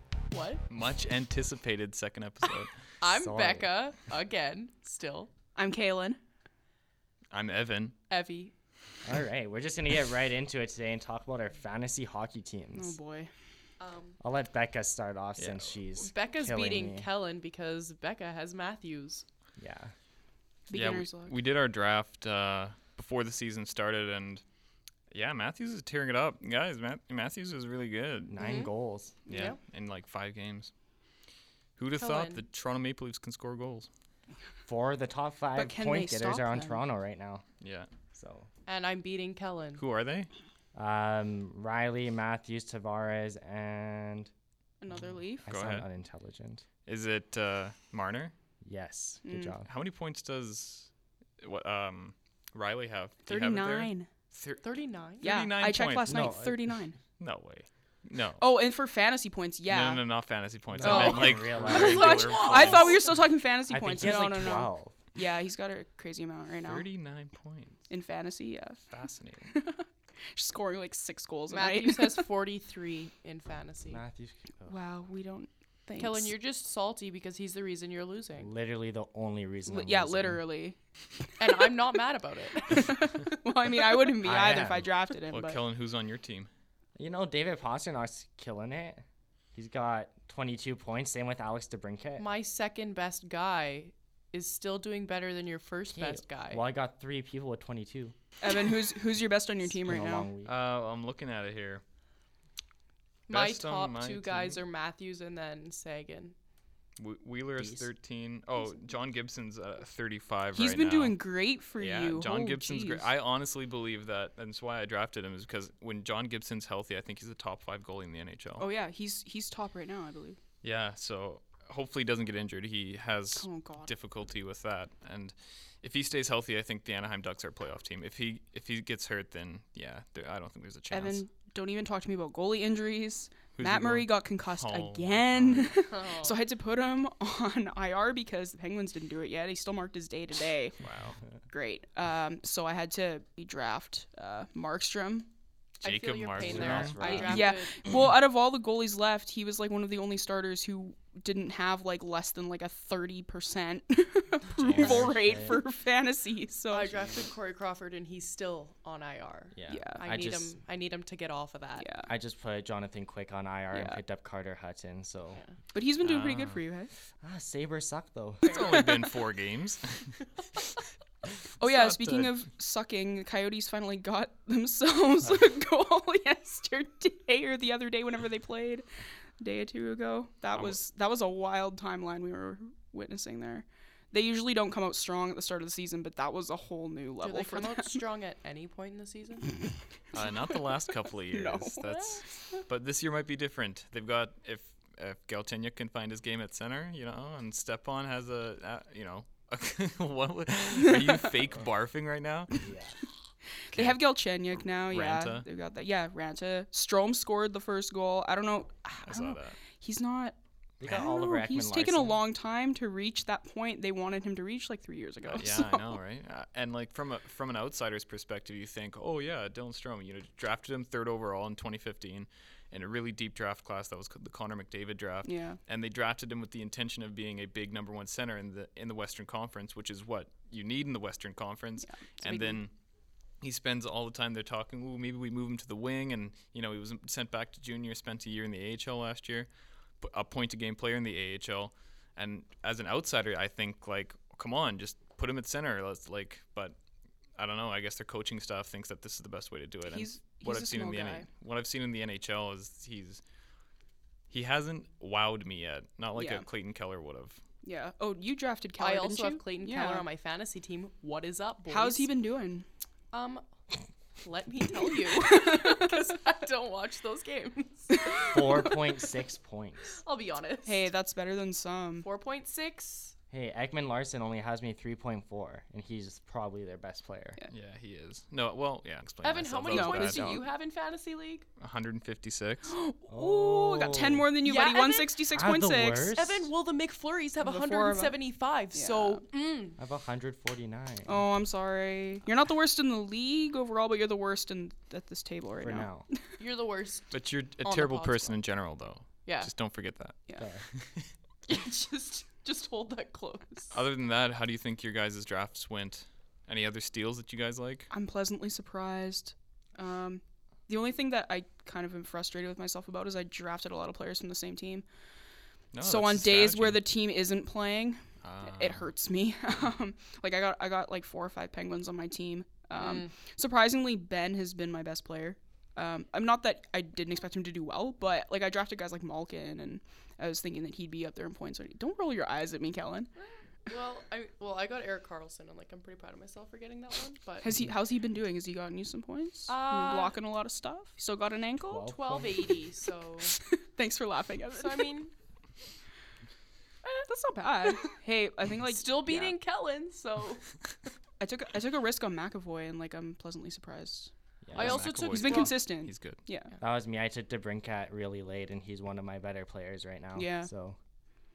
What? much anticipated second episode. I'm Sorry. Becca again, still. I'm Kaylin. I'm Evan. Evie. All right, we're just gonna get right into it today and talk about our fantasy hockey teams. Oh, boy. Um, I'll let Becca start off Yeah. since she's Becca's killing beating me. Kellen because Becca has Matthews. yeah, Beginner's yeah, luck. we, we did our draft uh, before the season started, and yeah, Matthews is tearing it up, guys. Matt, Matthews is really good. 9 Mm-hmm. goals. Yeah, Yeah. in like five games. Who'd have Cohen. thought the Toronto Maple Leafs can score goals? Four of the top five can point they getters stop are on them? Toronto right now. Yeah. So, And I'm beating Kellen. Who are they? um, Riley, Matthews, Tavares, and Another leaf. Mm. I Go sound ahead. unintelligent. Is it uh, Marner? Yes, good Mm. job. How many points does what um, Riley have? Do you have it there? 39. Thir- 39? Yeah, 39 I checked points. last No, night. I- 39. no way. No. Oh, and for fantasy points, yeah. No, no, not fantasy points. No. I meant Oh. like Real regular life. I, points. thought, I thought we were still talking fantasy Oh. I think points. he has no, like no, no. twelve. Yeah, he's got a crazy amount right now 39 points. in fantasy. Yeah, Fascinating. scoring like six goals a Matthews night. has 43 in fantasy. Matthews, oh, wow, we don't. Thanks. Kellen, you're just salty because he's the reason you're losing. literally the only reason. Li- I'm yeah, losing. literally. And I'm not mad about it. well, I mean, I wouldn't be I either if I am. drafted him. well, but Kellen, who's on your team? You know, David Pasternak's killing it. He's got 22 points. Same with Alex DeBrincat. My second best guy is still doing better than your first Okay, best guy. Well, I got three people with 22. Evan, who's who's your best on your team in right a now? long week. Uh, I'm looking at it here. My Best on top my two guys are Matthews and then Sagan. Wh- Wheeler is These. 13. Oh, John Gibson's uh, 35 He's right been now. doing great for yeah, you. John Oh, Gibson's great. jeez. I honestly believe that. and That's why I drafted him is because when John Gibson's healthy, I think he's the top five goalie in the NHL. Oh yeah, he's he's top right now, I believe. Yeah, so hopefully he doesn't get injured. He has Oh god. difficulty with that, and if he stays healthy, I think the Anaheim Ducks are a playoff team. If he if he gets hurt, then yeah, there, I don't think there's a chance. Evan, don't even talk to me about goalie injuries. Who's your Matt goalie? Murray got concussed Oh my again. Oh. so I had to put him on IR because the Penguins didn't do it yet. He still marked his day today. Wow. Great. Um, so I had to redraft uh, Markstrom. I feel Jacob your pain Markstrom. there. That's I right. drafted Yeah. Well, out of all the goalies left, he was like one of the only starters who didn't have like less than like a 30% approval Jeez. rate for fantasy. So I drafted Corey Crawford and he's still on IR. yeah. yeah. I, I need just- him. I need him to get off of that. yeah. I just put Jonathan Quick on IR and Yeah. picked up Carter Hutton. So But he's been doing pretty good Ah. for you, hey? ah, Sabres suck though. It's only been four games. Oh yeah, not speaking the- of sucking, the Coyotes finally got themselves a goal yesterday or the other day, whenever they played, a day or two ago. That wa- was that was a wild timeline we were witnessing there. They usually don't come out strong at the start of the season, but that was a whole new Do level they for come them. out strong at any point in the season? Uh, not the last couple of years. No. That's, but this year might be different. They've got if if Galchenyuk can find his game at center, you know, and Stepan has a uh, you know. what wa- are you fake barfing right now? yeah. They have Galchenyuk now, yeah. Ranta. They've got that. Yeah, Ranta. Strom scored the first goal. I don't know. I, I don't saw know. that. He's not. They I got don't Oliver know. Ekman. He's taken a Larson. long time to reach that point they wanted him to reach like three years ago. Yeah, Oh, so- I know, right? Uh, and like from a from an outsider's perspective, you think, oh yeah, Dylan Strom, you know, drafted him third overall in 2015, in a really deep draft class that was c- the Connor McDavid draft. Yeah. and they drafted him with the intention of being a big number one center in the in the Western Conference, which is what you need in the Western Conference. and then he spends all the time they're talking. Ooh, maybe we move him to the wing, and you know he was sent back to junior, spent a year in the AHL last year, p- a point to game player in the AHL. And as an outsider, I think like, come on, just put him at center. Let's like, but I don't know. I guess their coaching staff thinks that this is the best way to do it. He's- and what he's I've a seen in small the guy. what I've seen in the NHL is he's he hasn't wowed me yet. Not like Yeah. a Clayton Keller would have. Yeah. Oh, you drafted Keller. I didn't also you? have Clayton yeah. Keller on my fantasy team. What is up, boys? How's he been doing? Um, let me tell you, because I don't watch those games. 4.6 points. I'll be honest. Hey, that's better than some. four point six. Hey, Ekman Larson only has me 3.4, and he's probably their best player. Yeah. Yeah, he is. No, well, yeah. Explain Evan, how myself. many That was points bad. do you have in fantasy league? 156. Ooh, I got 10 more than you, Yeah, buddy. Evan? 166.6. worst. Evan, well, the McFlurries have The four of 'em. 175, so mm, I have 149 Oh, I'm sorry. You're not the worst in the league overall, but you're the worst in at this table right for now. now. you're the worst. But you're a On the terrible pod person squad. in general, though. Yeah. Just don't forget that. Yeah. just just hold that close. Other than that, how do you think your guys' drafts went? Any other steals that you guys like? I'm pleasantly surprised. Um, the only thing that I kind of am frustrated with myself about is I drafted a lot of players from the same team. No, so on Oh, that's the days where the strategy. team isn't playing, Ah. it hurts me. um, like I got I got like four or five penguins on my team. Um, Surprisingly, Ben has been my best player. Um, I'm not that I didn't expect him to do well, but like I drafted guys like Malkin, and I was thinking that he'd be up there in points. Don't roll your eyes at me, Kellen. well, I well I got Eric Carlson, and like I'm pretty proud of myself for getting that one. But Has he? How's he been doing? Has he gotten you some points? Been Uh, blocking a lot of stuff. Still got an ankle. 12 points. 1280, so Thanks for laughing at it. so I mean, eh, That's not bad. hey, I think like still yeah. beating Kellen. So I took I took a risk on McAvoy, and like I'm pleasantly surprised. Yeah. I also took. He's been well, consistent. He's good. yeah. That was me. I took DeBrincat really late, and he's one of my better players right now. Yeah. So